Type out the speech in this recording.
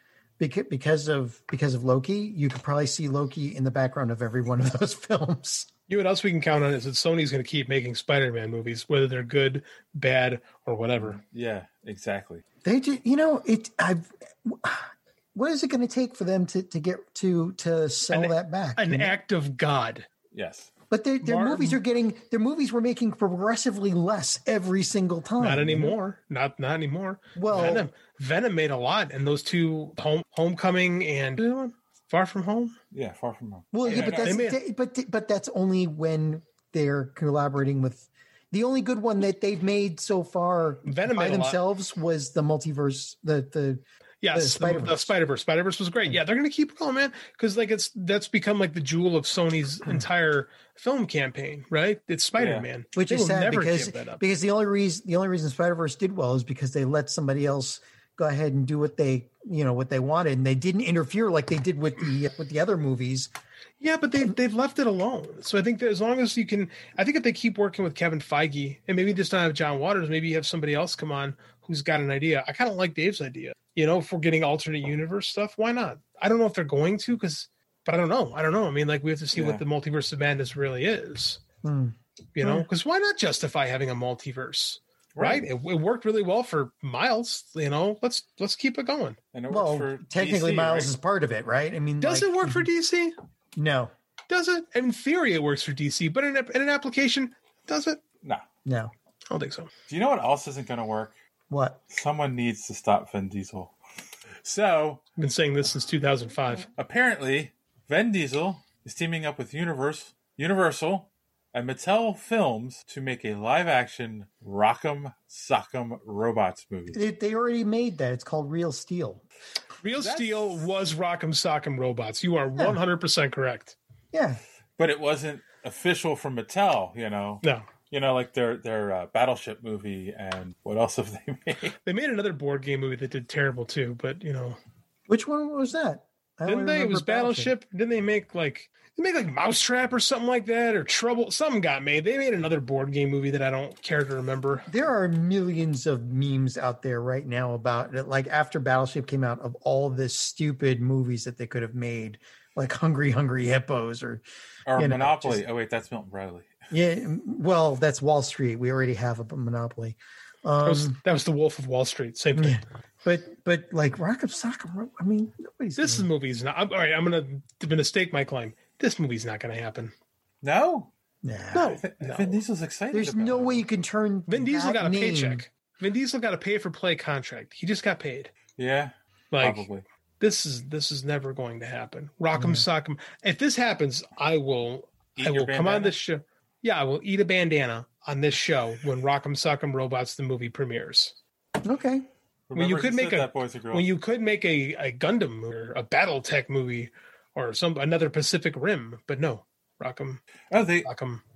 because because of because of Loki, you could probably see Loki in the background of every one of those films. You know what else we can count on is that Sony's going to keep making Spider-Man movies, whether they're good, bad, or whatever. Yeah, exactly. They just, you know, it. I've. What is it going to take for them to to get to to sell that back? An act of God. Yes. But their, their Mar- movies are getting their movies were making progressively less every single time. Not anymore. Not not anymore. Oh, Well- Venom, Venom made a lot, and those two home, Homecoming and Far From Home. Yeah, Far From Home. Well, yeah, but that's they- but but that's only when they're collaborating with. The only good one that they've made so far Venom by made a lot. themselves was the multiverse, the the the Yes, the, Spider-Verse. the Spider Verse. Spider Verse was great. Yeah, they're gonna keep going, man, because like it's that's become like the jewel of Sony's entire film campaign, right? It's Spider Man, Which is sad because because the only reason the only reason Spider Verse did well is because they let somebody else go ahead and do what they you know what they wanted and they didn't interfere like they did with the with the other movies. Yeah, but they they've left it alone. So I think that as long as you can, I think if they keep working with Kevin Feige and maybe just not have John Waters, maybe you have somebody else come on who's got an idea. I kind of like Dave's idea. You know, if we're getting alternate universe stuff, why not? I don't know if they're going to, because but I don't know. I don't know. I mean, like we have to see Yeah. what the multiverse of madness really is. Hmm. You know, Yeah. because why not justify having a multiverse? Right. Right. It, it worked really well for Miles. You know, let's let's keep it going. And it Well, technically Miles is part of it, right? I mean, Does it work for DC? No, Does it? In theory, it works for DC, but in, a- in an application, does it? No. no. I don't think so. Do you know what else isn't going to work? What? Someone needs to stop Vin Diesel. So, I've been saying this since 2005. Apparently, Vin Diesel is teaming up with Universe, Universal and Mattel Films to make a live-action Rock'em Sock'em Robots movie. They, they already made that. It's called Real Steel. Real Steel was Rock'em Sock'em Robots. You are 100% correct. Yeah. But it wasn't official from Mattel, you know. No. You know, like their their uh, Battleship movie and what else have they made? They made another board game movie that did terrible too, but you know, Which one was that? I only didn't they? It remember was Battleship. Didn't they make like they make like Mousetrap or something like that or Trouble? Something got made. They made another board game movie that I don't care to remember. There are millions of memes out there right now about it. Like after Battleship came out, of all the stupid movies that they could have made, like Hungry Hungry Hippos or, Or you know, Monopoly. just- oh wait, that's Milton Bradley. yeah, well, that's Wall Street. We already have a monopoly. that, was, Um, that was the Wolf of Wall Street. Same thing. but but like Rock of Sock, I mean, nobody's this movie's not. I'm, all right, I'm gonna I'm gonna stake my claim. This movie's not gonna happen. No, no, Vin Diesel's excited. There's no way you can turn. Vin Diesel that got a name- paycheck. Vin Diesel got a pay for play contract. He just got paid. Yeah, Like- probably. This is this is never going to happen. Rock'em sock'em. If this happens, I will Eat I your will come on bandana? this show. Yeah, I will eat a bandana on this show when Rock'em Sock'em Robots the movie premieres. Okay. when you Remember could he make said a that, boys and girls. when you could make a, a Gundam movie or a BattleTech movie or some another Pacific Rim, but no, Rock'em. Oh, they Rock'em